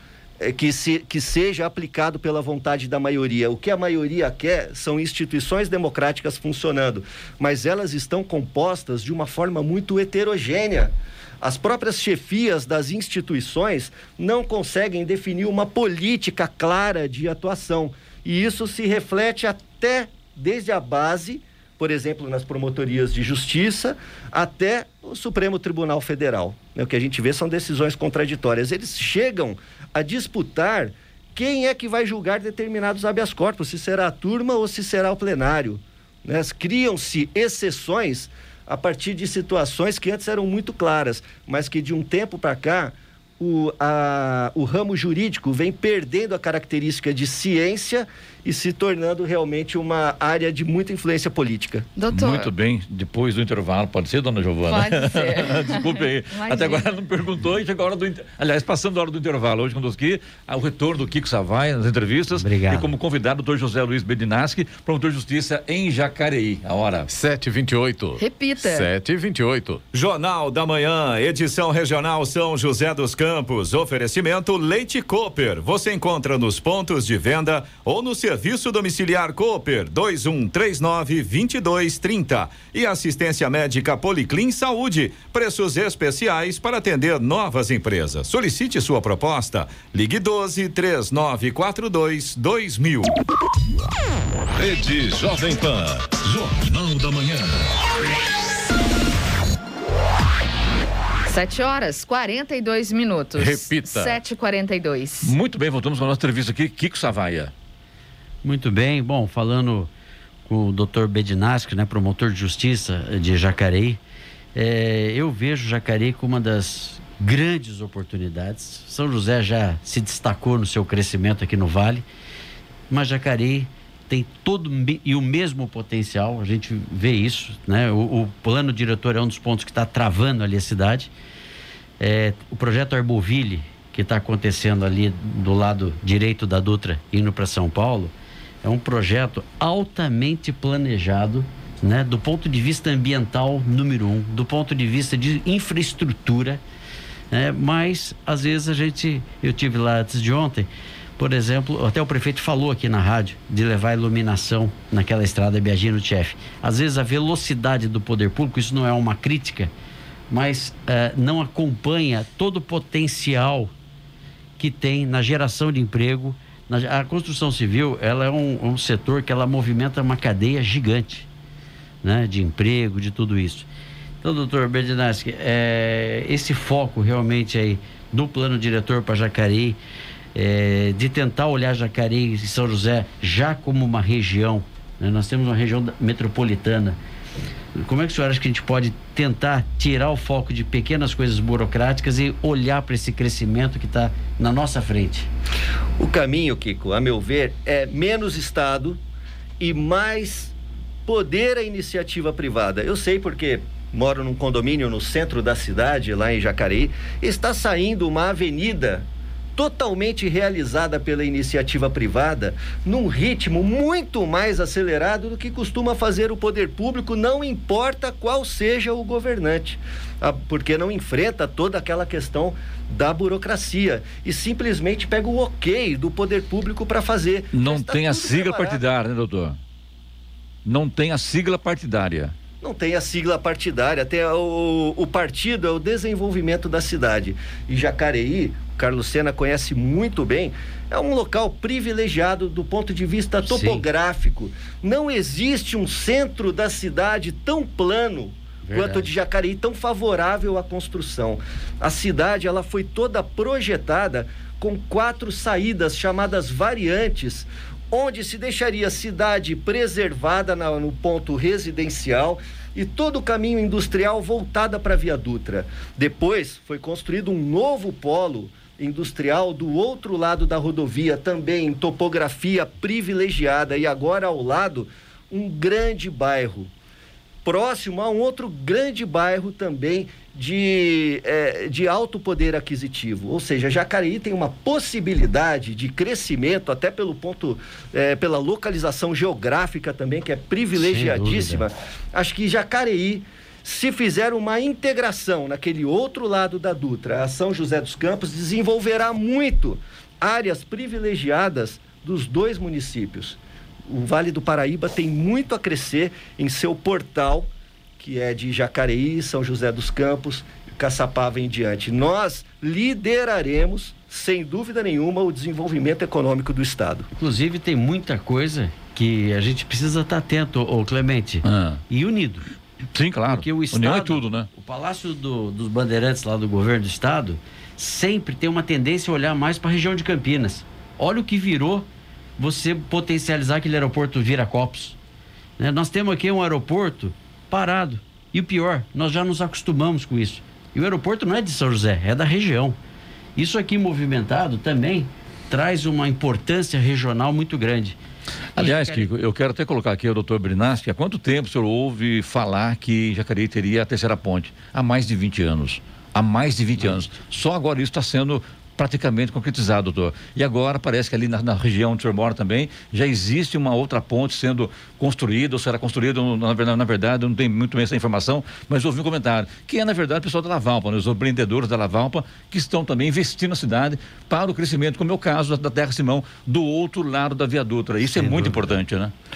É, que, se, que seja aplicado pela vontade da maioria. O que a maioria quer são instituições democráticas funcionando, mas elas estão compostas de uma forma muito heterogênea. As próprias chefias das instituições não conseguem definir uma política clara de atuação. E isso se reflete até desde a base, por exemplo, nas promotorias de justiça, até o Supremo Tribunal Federal. O que a gente vê são decisões contraditórias. Eles chegam a disputar quem é que vai julgar determinados habeas corpus, se será a turma ou se será o plenário. Né? Criam-se exceções a partir de situações que antes eram muito claras, mas que de um tempo para cá o, a, o ramo jurídico vem perdendo a característica de ciência e se tornando realmente uma área de muita influência política. Doutor. Muito bem, depois do intervalo, pode ser, dona Giovana? Pode ser. Desculpe aí. Imagina. Até agora não perguntou e chegou a hora do. Aliás, passando a hora do intervalo, hoje conosco aqui, o retorno do Kiko Savai nas entrevistas. Obrigado. E como convidado, o doutor José Luiz Bedinaski, promotor de justiça em Jacareí. A hora. 7h28. Repita. 7h28. Jornal da Manhã, edição regional São José dos Campos. Oferecimento Leite Cooper. Você encontra nos pontos de venda ou no serviço Serviço Domiciliar Cooper 2139 2230 e assistência médica Policlin Saúde. Preços especiais para atender novas empresas. Solicite sua proposta. Ligue 12 3942 2000. Rede Jovem Pan. Jornal da Manhã. 7 horas 42 minutos. Repita. 7h42. Muito bem, voltamos com a nossa entrevista aqui. Kiko Savaia. Muito bem. Bom, falando com o doutor Bedinasco, né, promotor de justiça de Jacareí, é, eu vejo Jacareí como uma das grandes oportunidades. São José já se destacou no seu crescimento aqui no Vale, mas Jacareí tem todo e o mesmo potencial, a gente vê isso, né? O, o plano diretor é um dos pontos que está travando ali a cidade. É, o projeto Arboville, que está acontecendo ali do lado direito da Dutra, indo para São Paulo, é um projeto altamente planejado, né, do ponto de vista ambiental número um, do ponto de vista de infraestrutura, né, mas às vezes a gente, eu tive lá antes de ontem, por exemplo, até o prefeito falou aqui na rádio de levar iluminação naquela estrada Biagino Chef. Às vezes a velocidade do poder público, isso não é uma crítica, mas uh, não acompanha todo o potencial que tem na geração de emprego, a construção civil, ela é um, um setor que ela movimenta uma cadeia gigante, né? De emprego, de tudo isso. Então, doutor Berdinaschi, é, esse foco realmente aí do plano diretor para Jacareí, é, de tentar olhar Jacareí e São José já como uma região, né? nós temos uma região metropolitana, como é que o senhor acha que a gente pode tentar tirar o foco de pequenas coisas burocráticas e olhar para esse crescimento que está na nossa frente? O caminho, Kiko, a meu ver, é menos Estado e mais poder à iniciativa privada. Eu sei porque moro num condomínio no centro da cidade, lá em Jacareí, está saindo uma avenida totalmente realizada pela iniciativa privada, num ritmo muito mais acelerado do que costuma fazer o poder público, não importa qual seja o governante, ah, porque não enfrenta toda aquela questão da burocracia e simplesmente pega o ok do poder público para fazer. Não tem a sigla preparado. partidária, né, doutor? Não tem a sigla partidária não tem a sigla partidária, tem o, o partido é o desenvolvimento da cidade. E Jacareí, Carlos Sena conhece muito bem, é um local privilegiado do ponto de vista topográfico. Sim. Não existe um centro da cidade tão plano Verdade. quanto de Jacareí, tão favorável à construção. A cidade ela foi toda projetada com quatro saídas chamadas variantes, onde se deixaria a cidade preservada na, no ponto residencial e todo o caminho industrial voltada para a Via Dutra. Depois foi construído um novo polo industrial do outro lado da rodovia, também em topografia privilegiada, e agora ao lado um grande bairro próximo a um outro grande bairro também de, é, de alto poder aquisitivo. Ou seja, Jacareí tem uma possibilidade de crescimento, até pelo ponto, é, pela localização geográfica também, que é privilegiadíssima. Acho que Jacareí se fizer uma integração naquele outro lado da Dutra, a São José dos Campos, desenvolverá muito áreas privilegiadas dos dois municípios. O Vale do Paraíba tem muito a crescer em seu portal que é de Jacareí, São José dos Campos, Caçapava em diante. Nós lideraremos, sem dúvida nenhuma, o desenvolvimento econômico do Estado. Inclusive, tem muita coisa que a gente precisa estar atento, ô Clemente, ah. e unido. Sim, claro. Porque o Estado, União é tudo, né? O Palácio do, dos Bandeirantes lá do governo do Estado sempre tem uma tendência a olhar mais para a região de Campinas. Olha o que virou você potencializar aquele aeroporto Viracopos. Né? Nós temos aqui um aeroporto parado. E o pior, nós já nos acostumamos com isso. E o aeroporto não é de São José, é da região. Isso aqui movimentado também traz uma importância regional muito grande. Aliás, Kiko, eu quero até colocar aqui o doutor Brinaschi, há quanto tempo o senhor ouve falar que Jacareí teria a terceira ponte? Há mais de 20 anos. Há mais de 20 anos. Só agora isso está sendo praticamente concretizado, doutor. E agora parece que ali na, na, região onde o senhor mora também já existe uma outra ponte sendo construída, ou será construída, na verdade, na verdade, eu não tenho muito bem essa informação, mas ouvi um comentário, que é, na verdade, o pessoal da Lavalpa, né, os empreendedores da Lavalpa, que estão também investindo na cidade para o crescimento, como é o caso da Terra Simão, do outro lado da Via Dutra. Isso é Sem é muito dúvida. importante, né?